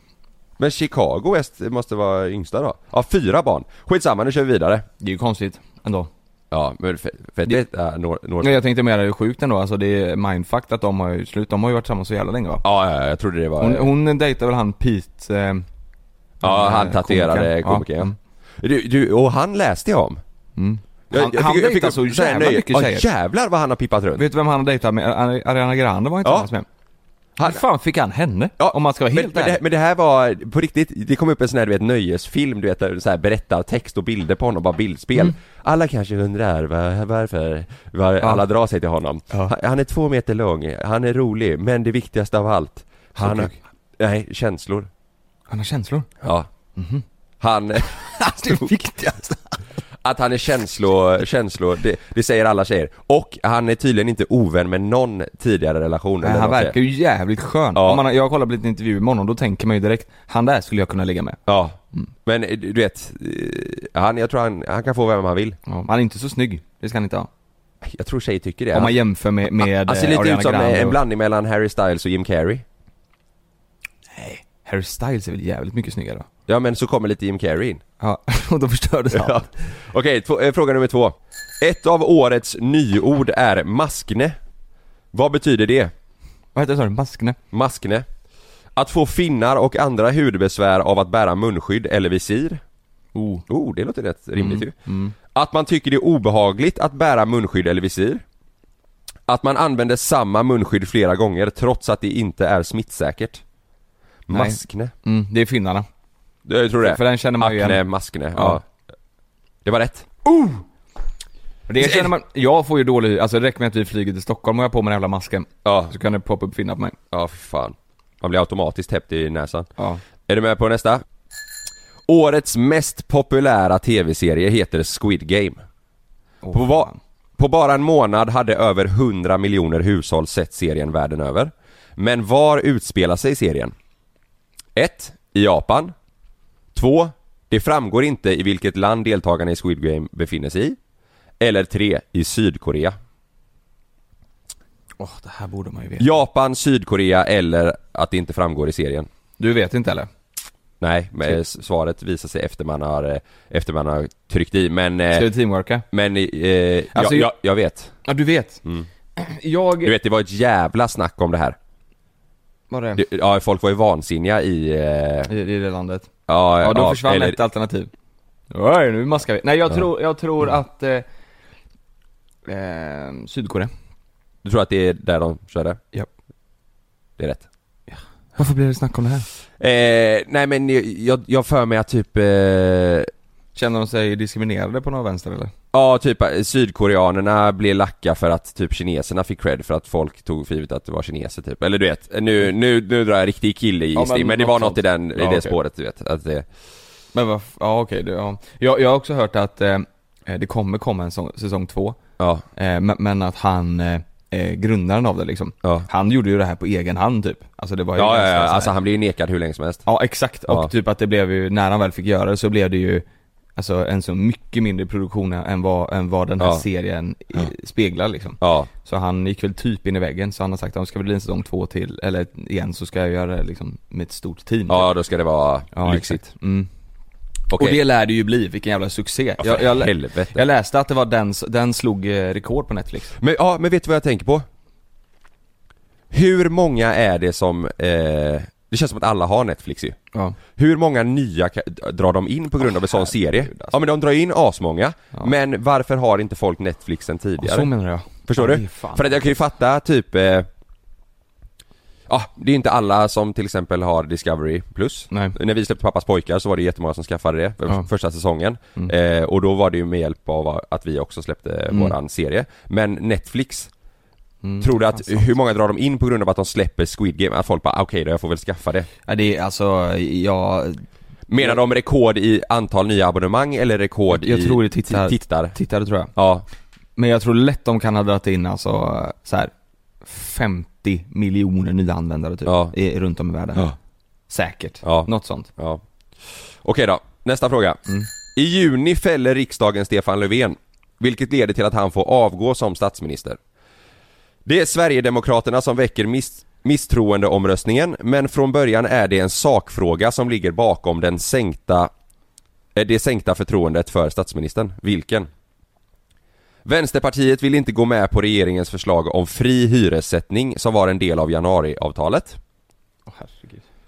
Men Chicago West måste vara yngsta då? Ja, fyra barn. Skitsamma, nu kör vi vidare. Det är ju konstigt ändå. Ja, men för, för att det är North... North... Nej, Jag tänkte mer det är sjukt ändå, alltså det är mindfucked att de har ju slut, de har ju varit tillsammans så jävla länge va? Ja, ja, jag trodde det var... Hon, hon dejtar väl han Pete... Eh, ja, eh, han tatuerade komikern, ja. Mm. Du, du, och han läste jag om. Jag, Han- han dejtar så här jävla nöje. mycket Ja, tjejer. jävlar vad han har pippat runt. Vet du vem han har dejtat med? Ari- Ariana Grande var han tillsammans med. Han, Hur fan fick han henne? ja, om man ska vara men, helt men, det, ärlig. men det här var, på riktigt, det kom upp en sån här du vet nöjesfilm, du vet, där så här berättar text och bilder på honom, bara bildspel. Mm. Alla kanske undrar va- varför, var, alla drar sig till honom. Han, han är två meter lång, han är rolig, men det viktigaste av allt, han har, Sophie. nej, känslor. Han har känslor. Ja. Mhm. Han... det viktigaste. Att han är känslo, känslo det, det säger alla tjejer. Och han är tydligen inte ovän med någon tidigare relation. Nej, eller han något verkar ju jävligt skön. Ja. Om man, har- jag har kollat på lite intervjuer med honom, då tänker man ju direkt, han där skulle jag kunna ligga med. Ja. Men eh, du vet, eh, han, jag tror han, han kan få vem han vill. Ja. Han är inte så snygg, det ska han inte ha. Jag tror tjejer tycker det. Om man Han- jämför med, med han ser eh, lite Ariana ut som Grande eh, en och- blandning mellan Harry Styles och Jim Carrey. Harry Styles är väl jävligt mycket snyggare då? Ja men så kommer lite Jim Carrey in. Ja, och då förstördes allt. Ja. Okej, två- eh, fråga nummer två. Ett av årets nyord är maskne. Vad betyder det? Vad heter det sa du? Maskne? Maskne. Att få finnar och andra hudbesvär av att bära munskydd eller visir. Oh. Mm, Oh, det låter rätt rimligt ju. Att man tycker det är obehagligt att bära munskydd eller visir. Att man använder samma munskydd flera gånger trots att det inte är smittsäkert. Maskne. Mm, det är finnarna. Jag tror det. För den känner man ju igen. Akne, maskne. Ja. Ja. Det var rätt. Det känner man, jag får ju dålig alltså det räcker med att vi flyger till Stockholm och jag har på mig den jävla masken. Ja, Så kan det poppa upp finnar på mig. ja för fan. Man blir automatiskt täppt i näsan. Ja. Är du med på nästa? Årets mest populära tv-serie heter Squid Game. På, va- på bara en månad hade över 100 miljoner hushåll sett serien världen över. Men var utspelar sig serien? 1. I Japan 2. Det framgår inte i vilket land deltagarna i Squid Game befinner sig i Eller 3. I Sydkorea Åh, det här borde man ju veta. Japan, Sydkorea eller att det inte framgår i serien Du vet inte eller? Nej, men eh, s- svaret visar sig efter man har, eh, efter man har tryckt i men, eh, Ska du teamworka? men eh, Alltså, jag, jag- jag, jag vet Ja, du vet. Jag... Du vet, det var ett jävla snack om det här. Var det? Det- Ja, folk var ju vansinniga i... eh, I, I det landet. ja, Ja, då ja, försvann eller- ett alternativ. Oj, nu maskar vi. Nej, jag, tror, jag tror att... Eh, eh, Sydkorea. Du tror att det är där de körde? Ja. Det är rätt. Varför blir det snack om det här? Eh, nej men jag- jag, jag för mig att typ... Eh, Känner de sig diskriminerade på någon vänster eller? ja, typ eh, sydkoreanerna blev lacka för att typ kineserna fick cred för att folk tog för givet att det var kineser typ. Eller du vet, nu, nu, nu drar jag riktig kille Ja, men men, men det var något något i, den, i Ja, det okej. spåret du vet. Att det, Men vad, f- ja okej, det- ja. jag, jag har också hört att eh, det kommer komma en sång, säsong två, ja, eh, men, men att han, eh, eh, grundaren av det liksom, Ja. han gjorde ju det här på egen hand typ. Alltså det var ju ja, ja, ganska ja, så här- alltså han blev ju nekad hur länge som helst. Ja exakt, och Ja. typ att det blev ju, när han väl fick göra det så blev det ju Alltså en så mycket mindre produktion än vad, än vad den här Ja. serien i, speglar liksom. Ja, Så han gick väl typ in i väggen, så han har sagt att om det ska bli en säsong två till, eller igen, så ska jag göra det liksom med ett stort team. ja då ska det vara Ja, lyxigt. exakt. Mm. Okej. Och det lär det ju bli, vilken jävla succé. Ja, för jag, lä- helvete. jag läste att det var den, s- den slog eh, rekord på Netflix. Men, ja, men vet du vad jag tänker på? Hur många är det som, eh, det känns som att alla har Netflix ju Ja. Hur många nya ka- drar de in på grund av en sån serie? alltså. Ja men de drar in asmånga, men varför har inte folk Netflix sen Och tidigare? så menar jag. Förstår Ja, det du? är fan. För att jag kan ju fatta typ eh, Ja, det är inte alla som till exempel har Discovery plus. Nej. När vi släppte Pappas pojkar så var det jättemånga som skaffade det för Ja. Mm. första säsongen. Eh, och då var det ju med hjälp av att vi också släppte våran serie. Men Netflix, Mm, tror du att, hur många drar de in på grund av att de släpper Squid Game? Att folk bara "Ah, okej då, jag får väl skaffa det. Ja, det är alltså, jag Menar de rekord i antal nya abonnemang eller rekord Jag i tror det tittar- ti- tittar? tittade tror jag. Ja, Men jag tror lätt de kan ha dragit in alltså så här 50 miljoner nya användare typ, Ja. i, runt om i världen. Ja. Säkert. Ja. Något sånt. Ja. Okej då, nästa fråga. I juni fäller riksdagen Stefan Löfven, vilket leder till att han får avgå som statsminister. Det är Sverigedemokraterna som väcker miss misstroendeomröstningen, men från början är det en sakfråga som ligger bakom den sänkta, eh, det sänkta förtroendet för statsministern. Vilken? Vänsterpartiet vill inte gå med på regeringens förslag om fri hyressättning som var en del av januariavtalet.